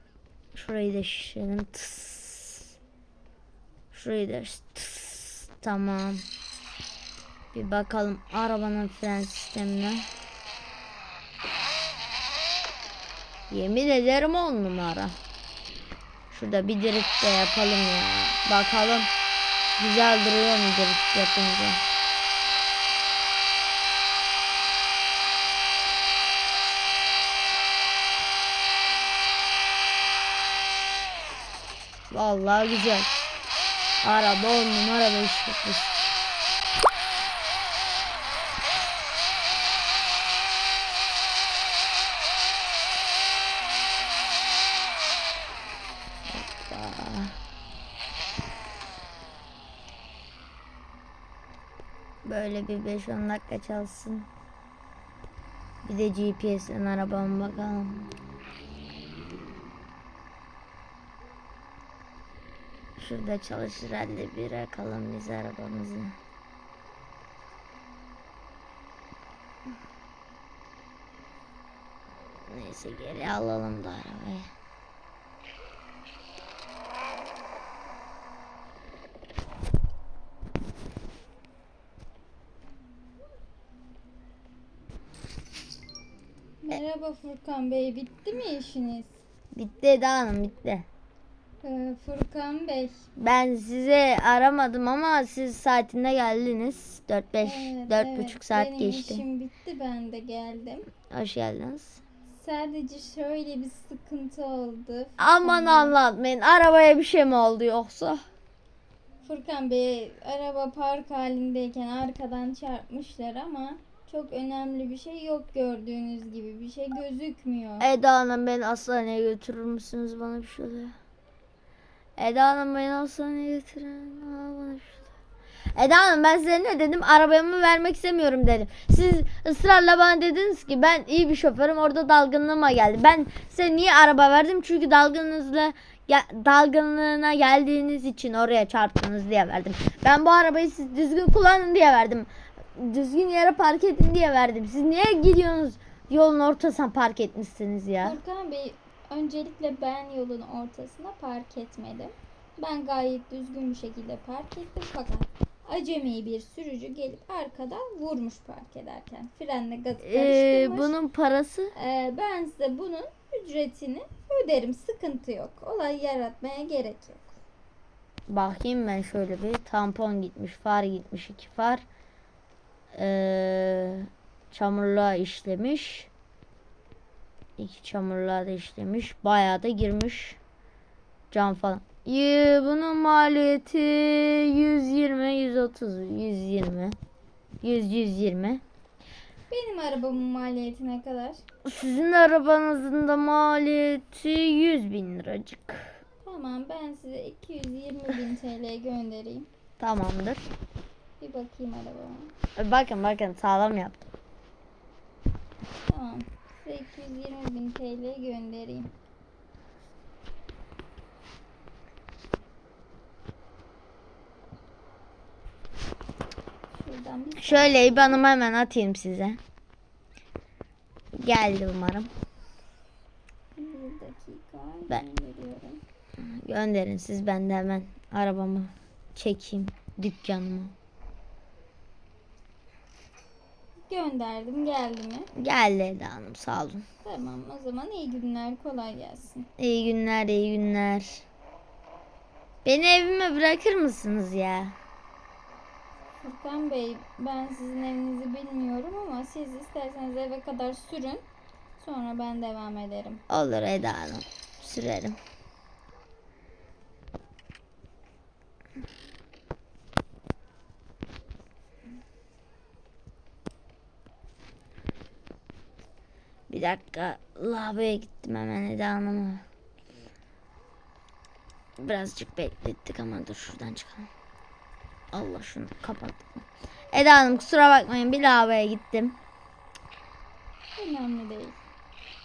Şurayı da şişirelim. Tıs. Şurayı da tıs. Tamam. Bir bakalım arabanın fren sistemine. Yemin ederim on numara. Şurada bir drift de yapalım ya. Bakalım güzel duruyor mu drift yapınca. Vallahi güzel. Araba on numara beş yapmış. Bir 5-10 dakika çalsın. Bir de GPS'den arabama bakalım. Şurada çalışır halde bir akalım biz arabamızı. Neyse geri alalım da arabayı. Merhaba Furkan Bey. Bitti mi işiniz? Bitti Eda Hanım bitti. Ee, Furkan Bey. Ben sizi aramadım ama siz saatinde geldiniz. 4-5, Evet, dört evet. buçuk saat Benim geçti. işim bitti. Ben de geldim. Hoş geldiniz. Sadece şöyle bir sıkıntı oldu. Aman Bey. anlatmayın. Arabaya bir şey mi oldu yoksa? Furkan Bey araba park halindeyken arkadan çarpmışlar ama çok önemli bir şey yok gördüğünüz gibi. Bir şey gözükmüyor. Eda Hanım beni hastaneye götürür müsünüz bana bir şey. Eda Hanım beni hastaneye götürün. Aa, bana bir şey. Eda Hanım ben size ne dedim? Arabamı vermek istemiyorum dedim. Siz ısrarla bana dediniz ki ben iyi bir şoförüm orada dalgınlığıma geldi. Ben size niye araba verdim? Çünkü dalgınınızla gel- dalgınlığına geldiğiniz için oraya çarptınız diye verdim. Ben bu arabayı siz düzgün kullanın diye verdim. Düzgün yere park edin diye verdim. Siz niye gidiyorsunuz yolun ortasına park etmişsiniz ya? Furkan Bey öncelikle ben yolun ortasına park etmedim. Ben gayet düzgün bir şekilde park ettim fakat acemi bir sürücü gelip arkadan vurmuş park ederken. Frenle gazı Ee, karıştırmış. bunun parası Ee, ben size bunun ücretini öderim. Sıkıntı yok. Olay yaratmaya gerek yok. bakayım ben şöyle bir tampon gitmiş, far gitmiş, iki far. Ee, çamurluğa işlemiş. İki çamurluğa da işlemiş. Bayağı da girmiş. Cam falan. Ee, bunun maliyeti 120, 130, 120. 100, 120. Benim arabamın maliyeti ne kadar? Sizin arabanızın da maliyeti 100 bin liracık. Tamam ben size 220 bin TL göndereyim. Tamamdır. Bir bakayım arabama. Bakın bakın sağlam yaptım. Tamam. Size 220 bin TL göndereyim. Şöyle IBAN'ımı hemen atayım size. Geldi umarım. bir dakika Ben-. Gönderin siz ben de hemen arabamı çekeyim dükkanıma. Gönderdim geldi mi? Geldi Eda Hanım sağ olun. Tamam o zaman iyi günler kolay gelsin. İyi günler iyi günler. Beni evime bırakır mısınız ya? Furkan Bey ben sizin evinizi bilmiyorum ama siz isterseniz eve kadar sürün. Sonra ben devam ederim. Olur Eda Hanım sürerim. Dakika lavaboya gittim hemen Eda Hanım'a. Birazcık beklettik ama dur şuradan çıkalım. Allah şunu kapattık. Eda Hanım kusura bakmayın bir lavaboya gittim. Önemli değil.